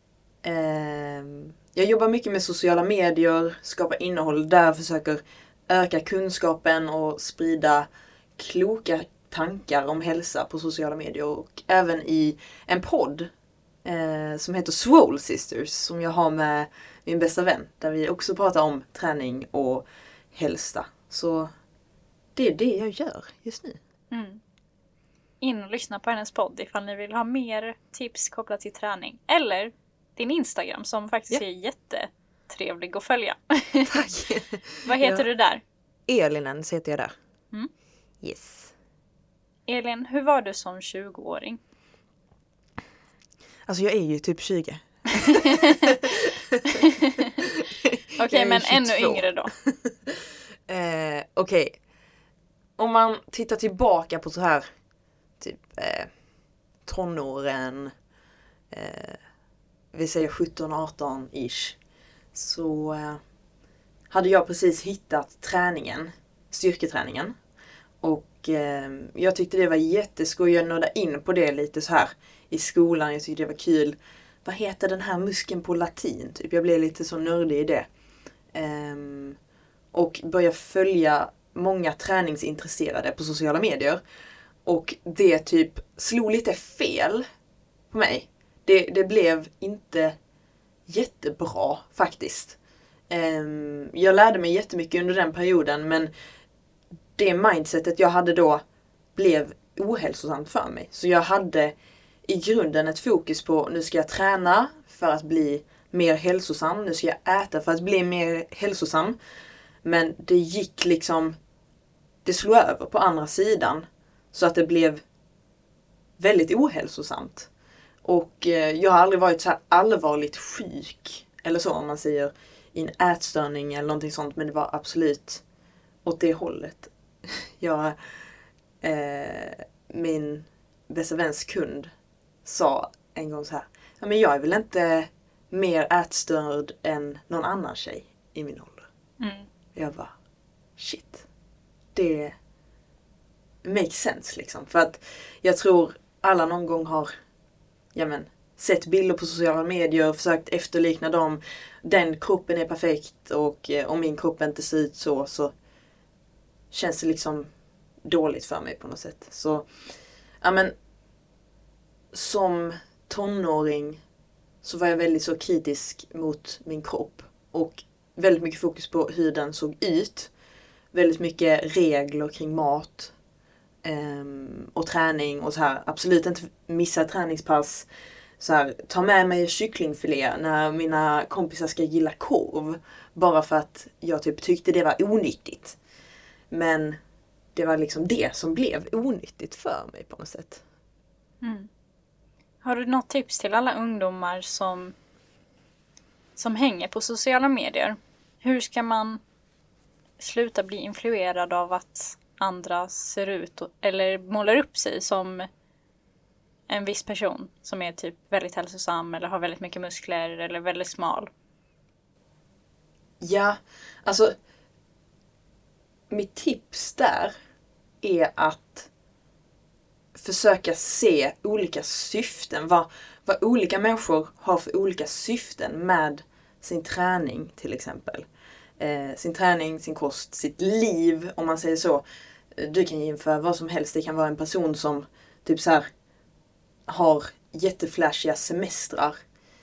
Eh, jag jobbar mycket med sociala medier, skapar innehåll där, försöker öka kunskapen och sprida kloka tankar om hälsa på sociala medier och även i en podd eh, som heter Swole Sisters som jag har med min bästa vän där vi också pratar om träning och hälsa. Så det är det jag gör just nu. Mm. In och lyssna på hennes podd ifall ni vill ha mer tips kopplat till träning. Eller din Instagram som faktiskt Ja. är jättetrevlig att följa. Tack! vad heter Ja. du där? Elinen så heter jag där. Mm. Yes. Elin, hur var du som 20-åring? Alltså jag är ju typ 20. Okej, är men 22. ännu yngre då. Eh, Okej. Om man tittar tillbaka på så här typ eh, tonåren, eh, vi säger 17-18 ish. Så eh, hade jag precis hittat träningen, styrketräningen. Och eh, jag tyckte det var jätteskoj. Jag nådde in på det lite så här i skolan. Jag tyckte det var kul. Vad heter den här muskeln på latin? Typ. Jag blev lite så nördig i det. Um, och började följa många träningsintresserade på sociala medier. Och det typ slog lite fel på mig. Det, det blev inte jättebra faktiskt. Um, jag lärde mig jättemycket under den perioden men det mindsetet jag hade då blev ohälsosamt för mig. Så jag hade i grunden ett fokus på nu ska jag träna för att bli mer hälsosam. Nu ska jag äta för att bli mer hälsosam. Men det gick liksom... Det slog över på andra sidan. Så att det blev väldigt ohälsosamt. Och eh, jag har aldrig varit så här allvarligt sjuk. Eller så om man säger i en ätstörning eller någonting sånt. Men det var absolut åt det hållet. Jag, eh, min bästa väns kund sa en gång så här. Ja, men jag är väl inte mer ätstörd än någon annan tjej i min ålder. Mm. Jag bara, shit. det makes sense liksom. För att jag tror alla någon gång har ja men, sett bilder på sociala medier och försökt efterlikna dem. Den kroppen är perfekt och eh, om min kropp inte ser ut så så känns det liksom dåligt för mig på något sätt. Så, ja men som tonåring så var jag väldigt så kritisk mot min kropp. Och väldigt mycket fokus på hur den såg ut. Väldigt mycket regler kring mat. Um, och träning och så här. Absolut inte missa träningspass. Så här, ta med mig kycklingfilé när mina kompisar ska gilla korv. Bara för att jag typ tyckte det var onyttigt. Men det var liksom det som blev onyttigt för mig på något sätt. Mm. Har du något tips till alla ungdomar som, som hänger på sociala medier? Hur ska man sluta bli influerad av att andra ser ut eller målar upp sig som en viss person som är typ väldigt hälsosam eller har väldigt mycket muskler eller väldigt smal? Ja, alltså mitt tips där är att försöka se olika syften. Vad, vad olika människor har för olika syften med sin träning till exempel. Eh, sin träning, sin kost, sitt liv om man säger så. Du kan jämföra vad som helst. Det kan vara en person som typ så här har jätteflashiga semestrar.